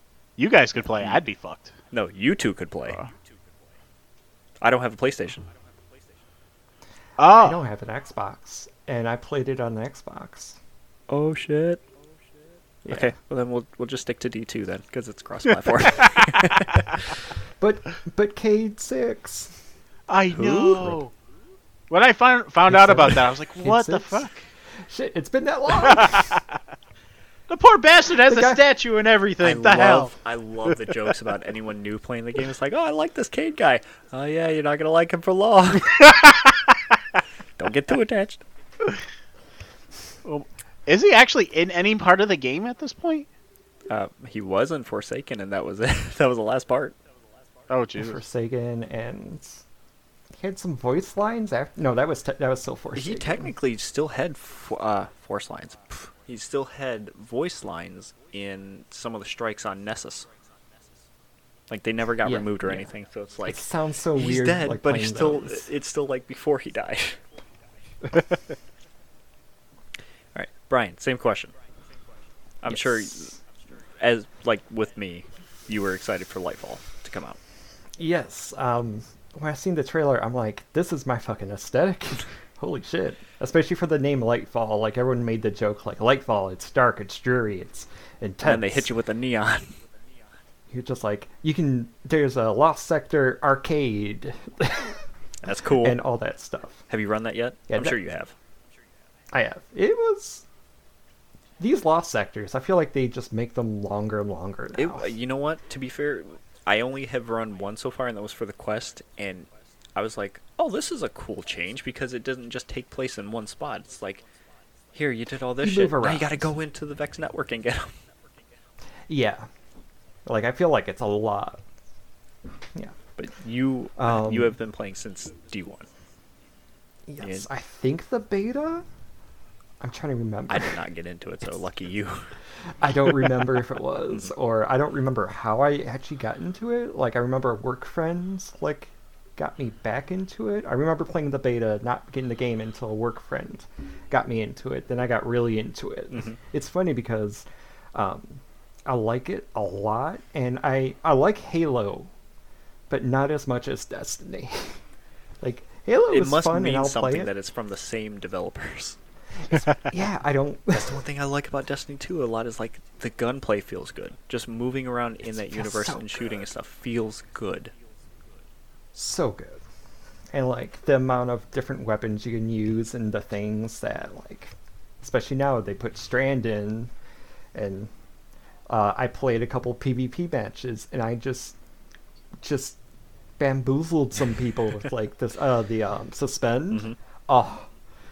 You guys could play, I'd be fucked. No, you two could play. Uh. I don't have a PlayStation. I Oh, don't have an Xbox, and I played it on the Xbox. Oh shit. Yeah. Okay, well then we'll we'll just stick to D two then, because it's cross platform. But but Cade Six. I know. When I found found It's out a- about that, I was like, "What the it's- fuck?" Shit, it's been that long. The poor bastard has The a guy- statue and I everything. the love hell? I love the jokes about anyone new playing the game. It's like, oh, I like this Cade guy. Oh yeah, you're not gonna like him for long. don't get too attached. Oh, Is he actually in any part of the game at this point? Uh, he was in Forsaken, and that was it. that was the last part. Oh, Jesus. Forsaken and he had some voice lines after. No, that was te- that was still Forsaken. He technically still had f- uh, force lines. Pff, He still had voice lines in some of the strikes on Nessus. Like they never got Yeah, removed or yeah. anything, so it's like it sounds so he's weird. dead, like, but he's playing still those. it's still like before he died. All right, Brian, same question. I'm sure Yes. as like with me, you were excited for Lightfall to come out. Yes. Um, when I seen the trailer, I'm like, this is my fucking aesthetic. Holy shit! Especially for the name Lightfall. Like everyone made the joke, like Lightfall. It's dark. It's dreary. It's intense. And then they hit you with a neon. You're just like you can. There's a lost sector arcade That's cool. and all that stuff. have you run that yet? Yeah, I'm that- sure you have. I have. It was these lost sectors. I feel like they just make them longer and longer It, uh, now. you know what? To be fair, I only have run one so far, and that was for the quest. And I was like, "Oh, this is a cool change because it doesn't just take place in one spot. It's like, here you did all this You shit. move Now you around. got to go into the Vex network and get them." yeah. Like I feel like it's a lot. Yeah. But you, Um, you have been playing since D one. Yes. I think the beta. I'm trying to remember. I did not get into it, so lucky you. I don't remember if it was, or I don't remember how I actually got into it. Like I remember work friends like got me back into it. I remember playing the beta, not getting the game until a work friend got me into it. Then I got really into it. Mm-hmm. It's funny because um, I like it a lot, and I I like Halo, but not as much as Destiny. like Halo It was must fun, and mean I'll something play that it. it's from the same developers. yeah, I don't. That's the one thing I like about Destiny 2 a lot is like the gunplay feels good. Just moving around in that feels universe so and shooting and stuff feels good. so good and like the amount of different weapons you can use and the things that like especially now they put strand in and uh, i played a couple pvp matches and i just just bamboozled some people with like this uh the um suspend Mm-hmm. oh